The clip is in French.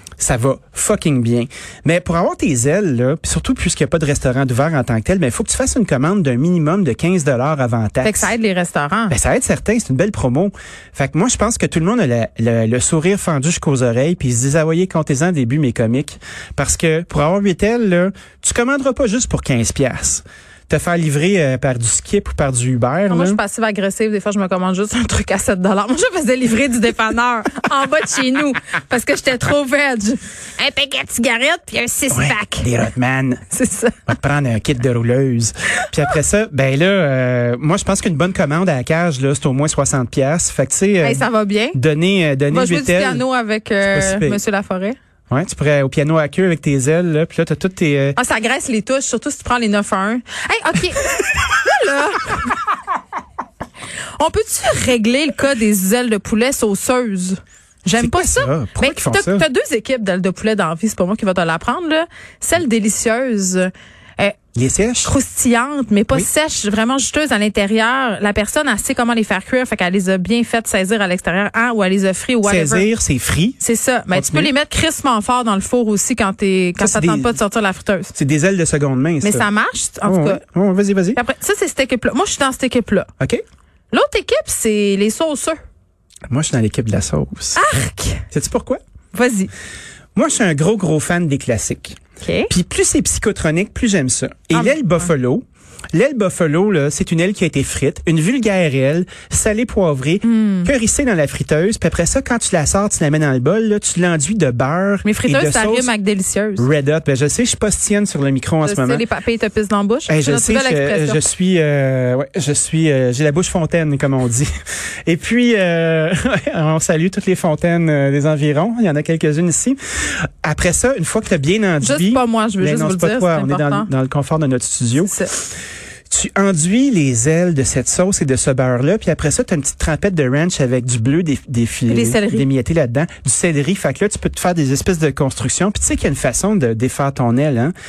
Ça va fucking bien. Mais pour avoir tes ailes, là, puis surtout puisqu'il n'y a pas de restaurant d'ouvert en tant que tel, il faut que tu fasses une commande d'un minimum de 15 avant taxe. Fait que ça aide les restaurants. Ben, ça va être certain, c'est une belle promo. Fait que moi, je pense que tout le monde a la- le, le sourire fendu jusqu'aux oreilles, puis ils se disent, ah, voyez, comptez-en des buts, mes comiques. Parce que pour avoir 8 ailes, là, tu commanderas pas juste pour 15 piastres. te faire livrer euh, par du skip ou par du Uber. Moi, là. je suis passive agressive. Des fois, je me commande juste un truc à 7 Moi, je faisais livrer du dépanneur en bas de chez nous parce que j'étais trop veg. Un paquet de cigarettes puis un Ouais, six-pack. des Rotman. C'est ça. va te prendre un kit de rouleuse. Puis après ça, ben là, euh, moi, je pense qu'une bonne commande à la cage, là, c'est au moins 60$. piastres. Fait que, tu sais, euh, Hey, ça va bien. donner, euh, donner Va jouer du Vittel. piano avec euh, C'est pas si pire. Monsieur Laforêt. Ouais, tu pourrais au piano à queue avec tes ailes, là. Puis là, t'as toutes tes... euh, Ah, ça graisse les touches, surtout si tu prends les 9 à 1. Hey, OK. Là, là. On peut-tu régler le cas des ailes de poulet sauceuses? C'est J'aime pas quoi ça? ça. Pourquoi Ben, qu'ils font t'as- ça? T'as deux équipes d'ailes de poulet dans la vie, c'est pas moi qui va te l'apprendre, là. Celle délicieuse. euh, les sièges. croustillante, mais pas Oui. sèche, vraiment juteuse à l'intérieur. La personne, elle sait comment les faire cuire, fait qu'elle les a bien faites saisir à l'extérieur, hein, ou elle les a frites, ou whatever. Saisir, c'est free. C'est ça. Mais tu peux Continue. les mettre crissement fort dans le four aussi quand t'es, quand Ça, ça, c'est tente des- pas de sortir la friteuse. C'est des ailes de seconde main, Mais ça. Ah ça marche, en Ouais, tout cas. ouais. Oh, Ouais, vas-y, vas-y. Puis après, ça, c'est cette équipe-là. Moi, je suis dans cette équipe-là. OK. L'autre équipe, c'est les sauceux. Moi, je suis dans l'équipe de la Ah! sauce. Arc! Sais-tu pourquoi? Vas-y. Moi, je suis un gros, gros fan des classiques. OK. Puis plus c'est psychotronique, plus j'aime ça. Et Ah, l'aile buffalo, l'aile buffalo, là, c'est une aile qui a été frite, une vulgaire aile, salée poivrée, Hmm. purissée dans la friteuse. Puis après ça, quand tu la sors, tu la mets dans le bol, là, tu l'enduis de beurre Mais et friteuse, de ça sauce rime avec délicieuse. Red Hot. Ben, je sais, je suis postienne sur le micro en Je ce sais, moment. les papilles te pissent dans la bouche. Eh, C'est je le notre sais, nouvelle je, expression. je suis, euh, ouais, je suis, euh, j'ai la bouche fontaine comme on dit. Et puis, euh, on salue toutes les fontaines euh, des environs. Il y en a quelques-unes ici. Après ça, une fois que tu as bien enduit, Juste pas moi, je veux Mais juste non, vous le c'est pas dire. toi, c'est on est dans, important. dans le confort de notre studio. C'est ça. Tu enduis les ailes de cette sauce et de ce beurre-là, puis après ça, tu as une petite trempette de ranch avec du bleu, des, des filets, Des céleris. des miettés là-dedans, du céleri. Fait que là, tu peux te faire des espèces de constructions. Puis tu sais qu'il y a une façon de défaire ton aile. Hein?